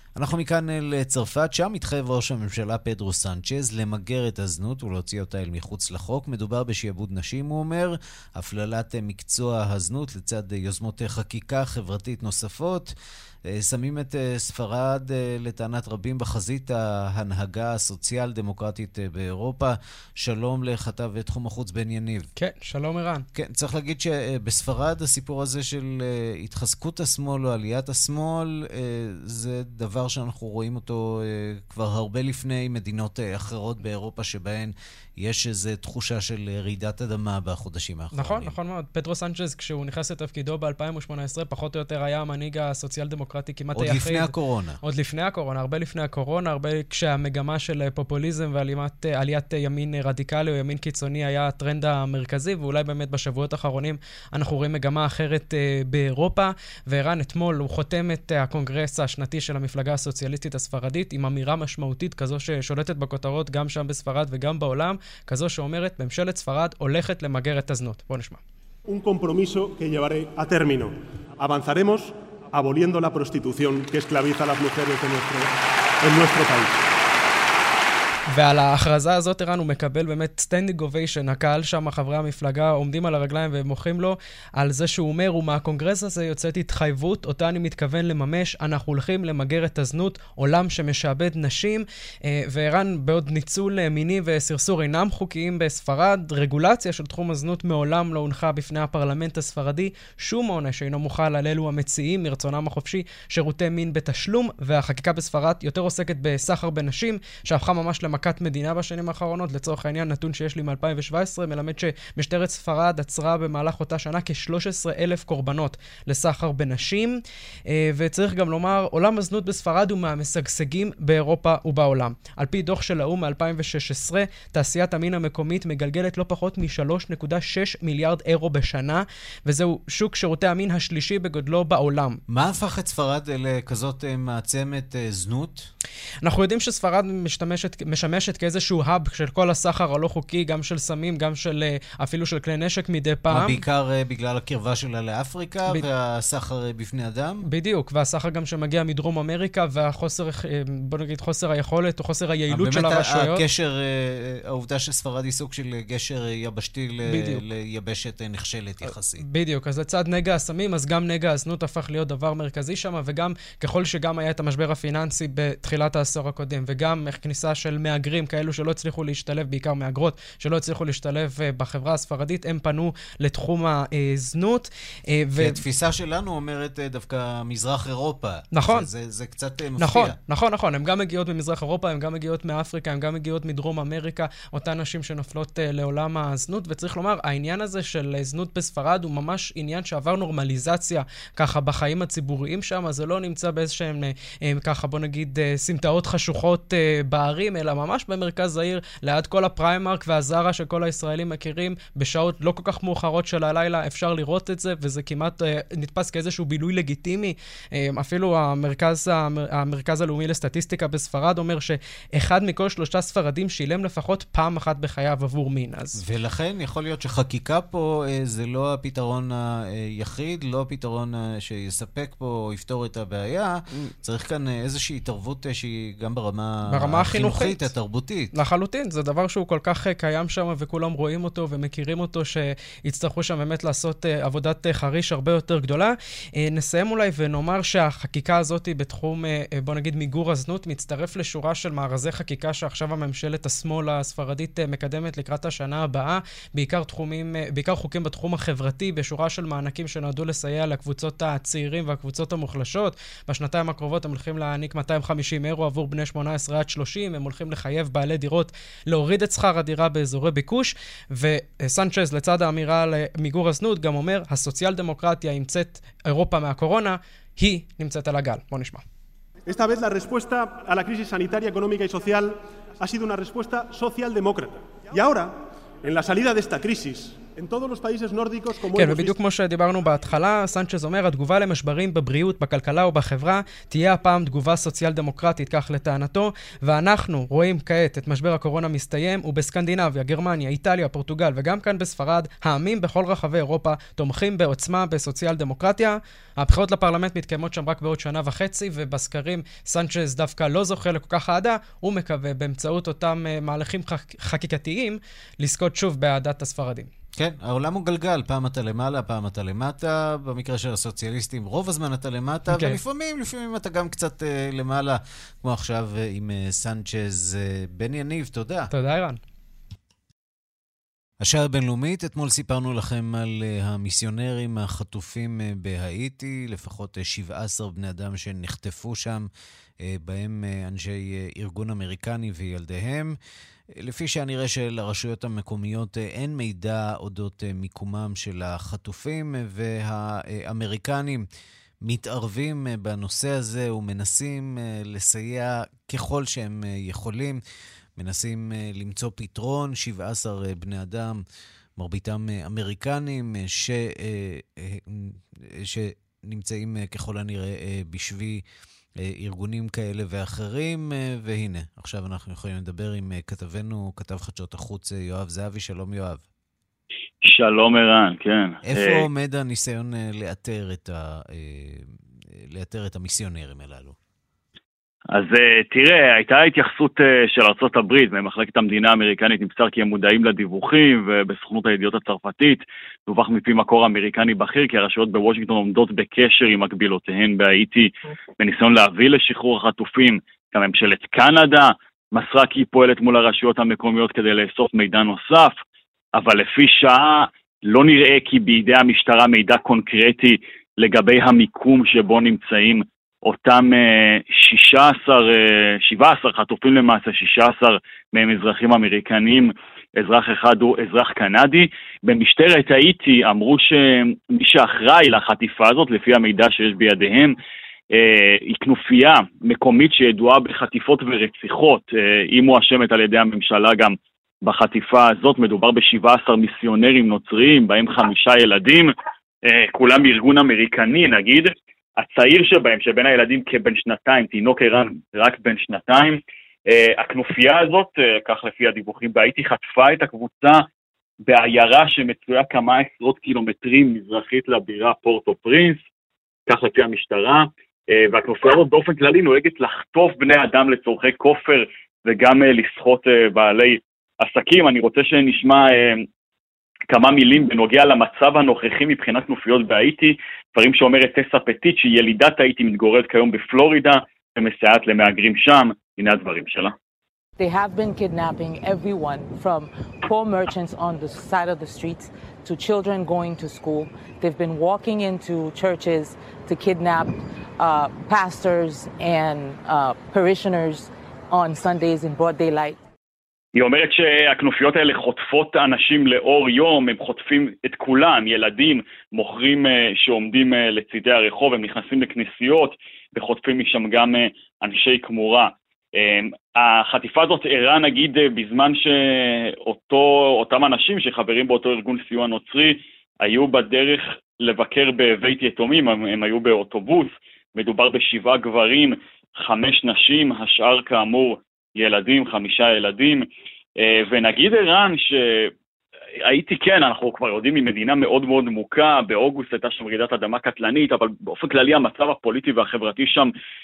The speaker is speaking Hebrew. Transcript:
אנחנו מכאן אה, לצרפת, שם מתחייב ראש הממשלה פדרו סנצ'ז למגר את הזנות ולהוציא אותה אל מחוץ לחוק. מדובר בשעבוד נשים, הוא אומר, הפללת אה, מקצוע הזנות לצד אה, יוזמות חקיקה חברתית נוספות. שמים את ספרד, לטענת רבים, בחזית ההנהגה הסוציאל-דמוקרטית באירופה. שלום לכתב תחום החוץ בן יניב. כן, שלום ערן. כן, צריך להגיד שבספרד הסיפור הזה של התחזקות השמאל או עליית השמאל, זה דבר שאנחנו רואים אותו כבר הרבה לפני מדינות אחרות באירופה שבהן יש איזו תחושה של רעידת אדמה בחודשים האחרונים. נכון, נכון מאוד. פטרו סנצ'ז, כשהוא נכנס לתפקידו ב-2018, פחות או יותר היה המנהיג הסוציאל-דמוקרטי כמעט היחיד. עוד לפני הקורונה. עוד לפני הקורונה, הרבה לפני הקורונה, הרבה כשהמגמה של פופוליזם ועליית ימין רדיקלי או ימין קיצוני היה הטרנד המרכזי, ואולי באמת בשבועות האחרונים אנחנו רואים מגמה אחרת באירופה. וערן, אתמול הוא חותם את הקונגרס השנתי של המפלגה הסוציאליסטית הספרדית עם אמירה משמעותית כזו ששולטת בכותרות גם שם בספרד וגם בעולם. כזו שאומרת, ממשלת ספרד הולכת למגר את הזנות. בואו נשמע. Un compromiso que llevaré a término. Avanzaremos aboliendo la prostitución que esclaviza a las mujeres en nuestro, en nuestro país. ועל ההכרזה הזאת, ערן, הוא מקבל באמת סטנדינג אוביישן. הקהל שם, חברי המפלגה, עומדים על הרגליים ומוחאים לו על זה שהוא אומר, ומהקונגרס הזה יוצאת התחייבות, אותה אני מתכוון לממש. אנחנו הולכים למגר את הזנות, עולם שמשעבד נשים. אה, וערן, בעוד ניצול אה, מיני וסרסור אינם חוקיים בספרד, רגולציה של תחום הזנות מעולם לא הונחה בפני הפרלמנט הספרדי. שום עונש אינו מוחל על אלו המציעים מרצונם החופשי שירותי מין בתשלום, והחקיקה בספרד יותר עוסקת בסחר בנשים, שהפכה ממש למק... מכת מדינה בשנים האחרונות. לצורך העניין, נתון שיש לי מ-2017 מלמד שמשטרת ספרד עצרה במהלך אותה שנה כ-13 אלף קורבנות לסחר בנשים. אה, וצריך גם לומר, עולם הזנות בספרד הוא מהמשגשגים באירופה ובעולם. על פי דוח של האו"ם מ-2016, תעשיית המין המקומית מגלגלת לא פחות מ-3.6 מיליארד אירו בשנה, וזהו שוק שירותי המין השלישי בגודלו בעולם. מה הפך את ספרד לכזאת אה, מעצמת אה, זנות? אנחנו יודעים שספרד משתמשת, משמשת כאיזשהו האב של כל הסחר הלא חוקי, גם של סמים, גם של אה, אפילו של כלי נשק מדי פעם. בעיקר uh, בגלל הקרבה שלה לאפריקה ב... והסחר uh, בבני אדם? בדיוק, והסחר גם שמגיע מדרום אמריקה, והחוסר, בוא נגיד, חוסר היכולת או חוסר היעילות של הרשויות. באמת הקשר, העובדה שספרד היא סוג של גשר יבשתי בדיוק. ליבשת נחשלת יחסית. בדיוק, אז לצד נגע הסמים, אז גם נגע הזנות הפך להיות דבר מרכזי שם, וגם ככל שגם היה את המשבר הפיננסי בתחילת העשור הקודם, וגם כניסה של מהגרים, כאלו שלא הצליחו להשתלב, בעיקר מהגרות, שלא הצליחו להשתלב בחברה הספרדית, הם פנו לתחום הזנות. ו... התפיסה שלנו אומרת דווקא מזרח אירופה. נכון. זה, זה, זה קצת מפתיע. נכון, נכון, נכון. הן גם מגיעות ממזרח אירופה, הן גם מגיעות מאפריקה, הן גם מגיעות מדרום אמריקה, אותן נשים שנופלות לעולם הזנות, וצריך לומר, העניין הזה של זנות בספרד הוא ממש עניין שעבר נורמליזציה ככה בחיים הציבוריים שם, זה לא נמצא באיזשהם ככה, בוא נגיד, סמטאות חשוכות בערים, אלא ממש במרכז העיר, ליד כל הפריימרק והזארה שכל הישראלים מכירים, בשעות לא כל כך מאוחרות של הלילה אפשר לראות את זה, וזה כמעט נתפס כאיזשהו בילוי לגיטימי. אפילו המרכז, המרכז הלאומי לסטטיסטיקה בספרד אומר שאחד מכל שלושה ספרדים שילם לפחות פעם אחת בחייו עבור מין. אז... ולכן יכול להיות שחקיקה פה זה לא הפתרון היחיד, לא הפתרון שיספק פה או יפתור את הבעיה. Mm. צריך כאן איזושהי התערבות שהיא גם ברמה, ברמה החינוכית, התרבותית. לחלוטין, זה דבר שהוא כל כך קיים שם וכולם רואים אותו ומכירים אותו, שיצטרכו שם באמת לעשות עבודת חריש הרבה יותר גדולה. נסיים אולי ונאמר שהחקיקה הזאת בתחום, בוא נגיד, מיגור הזנות, מצטרף לשורה של מארזי חקיקה שעכשיו הממשלת השמאל הספרדית מקדמת לקראת השנה הבאה, בעיקר, תחומים, בעיקר חוקים בתחום החברתי, בשורה של מענקים שנועדו לסייע לקבוצות הצעירים והקבוצות המוחלשות. בשנתיים הקרובות הם הולכים להעניק 250 אירו עבור בני 18 עד 30, הם הולכים לחייב בעלי דירות להוריד את שכר הדירה באזורי ביקוש, וסנצ'ז, לצד האמירה על מיגור הזנות, גם אומר, הסוציאל דמוקרטיה ימצאת אירופה מהקורונה, היא נמצאת על הגל. בואו נשמע. Esta vez la respuesta a la crisis sanitaria, económica y social ha sido una respuesta socialdemócrata. Y ahora, en la salida de esta crisis, כן, ובדיוק כמו שדיברנו בהתחלה, סנצ'ז אומר, התגובה למשברים בבריאות, בכלכלה ובחברה תהיה הפעם תגובה סוציאל דמוקרטית, כך לטענתו, ואנחנו רואים כעת את משבר הקורונה מסתיים, ובסקנדינביה, גרמניה, איטליה, פורטוגל וגם כאן בספרד, העמים בכל רחבי אירופה תומכים בעוצמה בסוציאל דמוקרטיה. הבחירות לפרלמנט מתקיימות שם רק בעוד שנה וחצי, ובסקרים סנצ'ז דווקא לא זוכה לכל כך אהדה, הוא מקווה באמצעות אותם מהלכים חקיקתיים לזכות שוב באהדת הספרדים. כן, העולם הוא גלגל, פעם אתה למעלה, פעם אתה למטה. במקרה של הסוציאליסטים, רוב הזמן אתה למטה, okay. ולפעמים, לפעמים אתה גם קצת uh, למעלה, כמו עכשיו uh, עם uh, סנצ'ז. Uh, בן יניב, תודה. תודה, ערן. השעה הבינלאומית, אתמול סיפרנו לכם על המיסיונרים החטופים בהאיטי, לפחות uh, 17 בני אדם שנחטפו שם, בהם אנשי ארגון אמריקני וילדיהם. לפי שהנראה שלרשויות המקומיות אה, אין מידע אודות אה, מיקומם של החטופים, והאמריקנים מתערבים אה, בנושא הזה ומנסים לסייע ככל שהם יכולים. מנסים למצוא פתרון, 17 בני אדם, מרביתם אמריקנים, ש... שנמצאים ככל הנראה בשבי אה, ארגונים כאלה ואחרים, אה, והנה, עכשיו אנחנו יכולים לדבר עם אה, כתבנו, כתב חדשות החוץ יואב זהבי. שלום יואב. שלום ערן, כן. איפה עומד הניסיון לאתר את, ה... לאתר את המיסיונרים הללו? אז תראה, הייתה התייחסות של ארה"ב, ממחלקת המדינה האמריקנית נמסר כי הם מודעים לדיווחים, ובסוכנות הידיעות הצרפתית דווח מפי מקור אמריקני בכיר כי הרשויות בוושינגטון עומדות בקשר עם מקבילותיהן בהאיטי בניסיון להביא לשחרור החטופים. גם ממשלת קנדה מסרה כי היא פועלת מול הרשויות המקומיות כדי לאסוף מידע נוסף, אבל לפי שעה לא נראה כי בידי המשטרה מידע קונקרטי לגבי המיקום שבו נמצאים אותם 16, אה, 17 אה, חטופים למעשה, 16 מהם אזרחים אמריקנים, אזרח אחד הוא אזרח קנדי. במשטרת האיטי אמרו שמי שאחראי לחטיפה הזאת, לפי המידע שיש בידיהם, אה, היא כנופיה מקומית שידועה בחטיפות ורציחות. היא מואשמת על ידי הממשלה גם בחטיפה הזאת. מדובר ב-17 מיסיונרים נוצריים, בהם חמישה ילדים, כולם ארגון אמריקני נגיד. הצעיר שבהם, שבין הילדים כבן שנתיים, תינוק ערן רק בן שנתיים, uh, הכנופיה הזאת, uh, כך לפי הדיווחים בהאיטי, חטפה את הקבוצה בעיירה שמצויה כמה עשרות קילומטרים מזרחית לבירה פורטו פרינס, כך לפי המשטרה, uh, והכנופיה הזאת באופן כללי נוהגת לחטוף בני אדם לצורכי כופר וגם לסחוט בעלי עסקים. אני רוצה שנשמע כמה מילים בנוגע למצב הנוכחי מבחינת כנופיות בהאיטי, דברים שאומרת טסה פטיט, שהיא ילידת האיטי, מתגוררת כיום בפלורידה ומסייעת למהגרים שם, הנה הדברים שלה. They have been kidnapping everyone from poor merchants on the side of the streets to children going to school. They've been walking into churches to kidnap uh, pastors and uh, parishioners on Sundays in broad daylight. היא אומרת שהכנופיות האלה חוטפות אנשים לאור יום, הם חוטפים את כולם, ילדים, מוכרים שעומדים לצידי הרחוב, הם נכנסים לכנסיות וחוטפים משם גם אנשי כמורה. החטיפה הזאת אירעה נגיד בזמן שאותם אנשים שחברים באותו ארגון סיוע נוצרי היו בדרך לבקר בבית יתומים, הם, הם היו באוטובוס, מדובר בשבעה גברים, חמש נשים, השאר כאמור ילדים, חמישה ילדים, ונגיד ערן שהייתי כן, אנחנו כבר יודעים ממדינה מאוד מאוד מוכה, באוגוסט הייתה שם רעידת אדמה קטלנית, אבל באופן כללי המצב הפוליטי והחברתי שם